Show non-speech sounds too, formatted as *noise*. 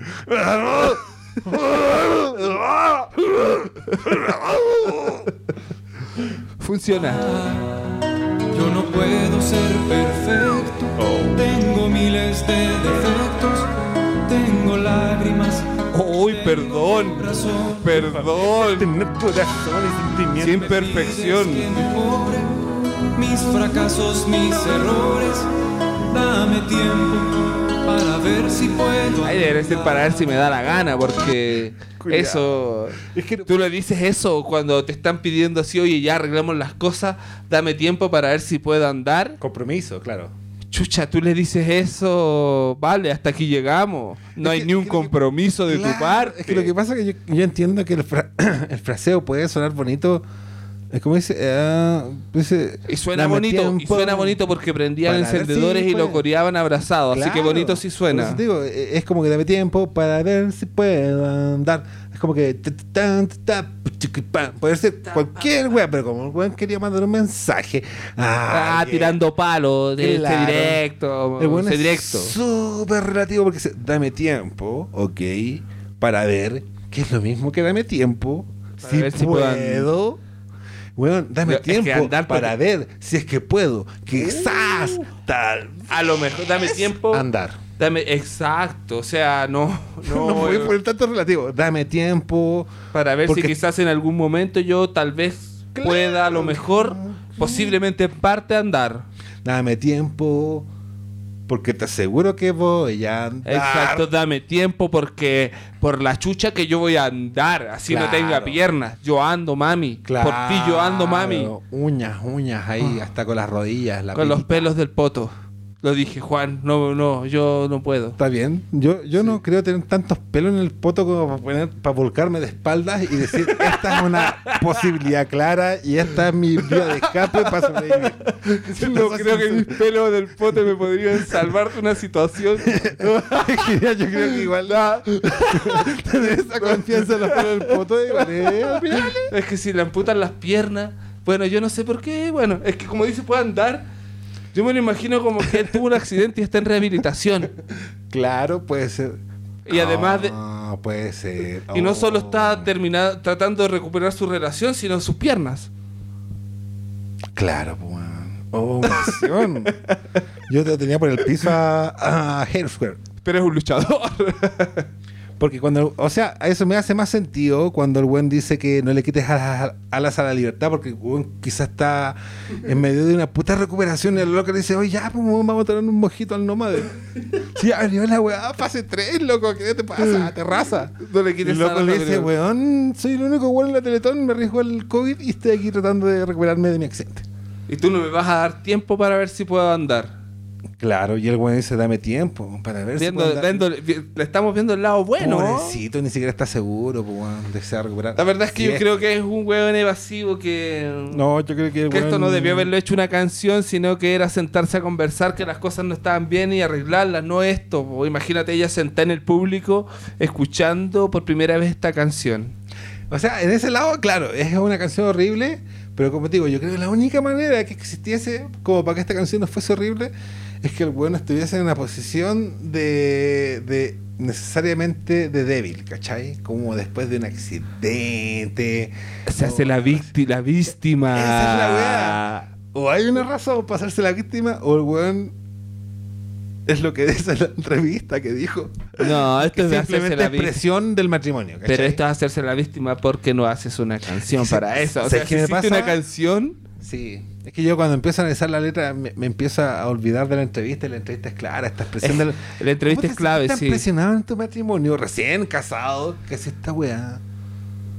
Funciona. Yo no puedo ser perfecto. Tengo miles de defectos. Tengo lágrimas. ¡Uy, perdón! Razón. Perdón. Tener corazón y sentimiento. Sin Me pides que perfección. me cobre mis fracasos, mis errores. Dame tiempo para ver si puedo. Ay, debería ser para ver si me da la gana, porque Cuidado. eso. Es que no- Tú le dices eso cuando te están pidiendo así, oye, ya arreglamos las cosas, dame tiempo para ver si puedo andar. Compromiso, claro. Chucha, tú le dices eso, vale, hasta aquí llegamos. No Es hay que- ni un es que- compromiso de tu Claro, parte. Es que lo que pasa es que yo, yo entiendo que el, fra- *clears throat* el fraseo puede sonar bonito. Es como dice. ah, dice, Y suena dame bonito, y tiempo. suena bonito porque prendían Para ver encendedores si y lo puede. coreaban abrazado, así que Claro. bonito sí Por eso suena. te digo, e- es como que dame tiempo para ver si puedo andar. Es como que. ta, ta, tan, ta, ta, puchiqui, pam. Puede ser cualquier weá, pero como el weón quería mandar un mensaje. Ah, yeah. tirando palos, de este Claro. directo, El weón este es directo. súper relativo porque dice, dame tiempo, ok, para ver, que es lo mismo que dame tiempo. Para si ver si puedan- puedo. Weón, dame Pero es que tiempo andar Uh, por- para ver si es que puedo. Quizás tal A lo mejor, dame tiempo. andar. Dame, exacto, o sea, no, *laughs* *laughs* no, No, voy eh, por el tanto relativo. Dame tiempo. para ver porque- si quizás en algún momento yo tal vez pueda a lo mejor, posiblemente en parte andar. Dame tiempo. Porque te aseguro que voy a andar. Exacto, dame tiempo porque por la chucha que yo voy a andar, así no Claro. tenga piernas, yo ando mami, Claro. por ti yo ando mami. Ah. Uñas, uñas ahí, hasta con las rodillas. La Con los pelita. pelos del poto. Lo dije, Juan, no, no, yo no puedo. Está bien. Yo, yo no creo tener tantos pelos en el poto como para, poner, para volcarme de espaldas y decir, *laughs* esta es una posibilidad clara y esta es mi vía de escape para *laughs* sobrevivir. *laughs* No creo que mis *laughs* pelos del poto me podrían salvar de una *laughs* *laughs* situación. yo creo que igual da. Tener esa confianza en los pelos del poto igual ¿eh? *laughs* es admirable. Es que si le amputan las piernas, bueno, yo no sé por qué, bueno, es que como dice, puede andar. Yo me lo imagino como que él tuvo un accidente y está en rehabilitación. Claro, puede ser. Y además de- No, puede ser. Y no solo Ah, Oh. está terminado, tratando de recuperar su relación, sino sus piernas. Claro, pues, weón. Oh, *laughs* emoción. Yo te tenía por el piso a, a Hemsworth. Pero es un luchador. Porque cuando, o sea, a eso me hace más sentido cuando el buen dice que no le quites alas, alas a la libertad, porque el buen quizás está en medio de una puta recuperación y el loco le dice, oye, ya, pues weón, vamos a tirar un mojito al *laughs* nómade. sí, abrió la weá, fase 3, loco, ¿qué te *laughs* pasa? Terraza. No le Y quites el loco nada, le no dice, creo. weón, soy el único weón en la Teletón, me arriesgo al COVID y estoy aquí tratando de recuperarme de mi accidente. Y tú no me vas a dar tiempo para ver si puedo andar. Claro, y el weón dice, dame tiempo para ver Viendo- puedo andar". dándole- vi- le estamos viendo el lado bueno. Pobrecito, ni siquiera está seguro, pues, weón, desea recuperar. La verdad es que Sí yo creo que es un hueón evasivo que... No, yo creo que, el que esto weón- no debió haberlo hecho una canción, sino que era sentarse a conversar que las cosas no estaban bien y arreglarlas, no esto. po. Imagínate ella sentada en el público escuchando por primera vez esta canción. O sea, en ese lado, claro, es una canción horrible, pero como te digo, yo creo que la única manera que existiese como para que esta canción no fuese horrible es que el weón estuviese en una posición de, de necesariamente de débil, ¿cachai? Como después de un accidente. Se hace la, vícti- la víctima. Esa es la weá. O hay una razón para hacerse la víctima, o el weón es lo que dice la entrevista que dijo. No, esto Que es de hacerse simplemente la es víctima. presión del matrimonio. ¿cachai? Pero esto es hacerse la víctima porque no haces una canción Sí, para eso. O ¿sabes sea, qué si me hiciste pasa? una canción... Sí, es que yo cuando empiezo a analizar la letra me, me empiezo a olvidar de la entrevista y la entrevista es clara, estás Es- presionando. la entrevista es clave, sí. presionado en tu matrimonio, recién casado, que es esta weá.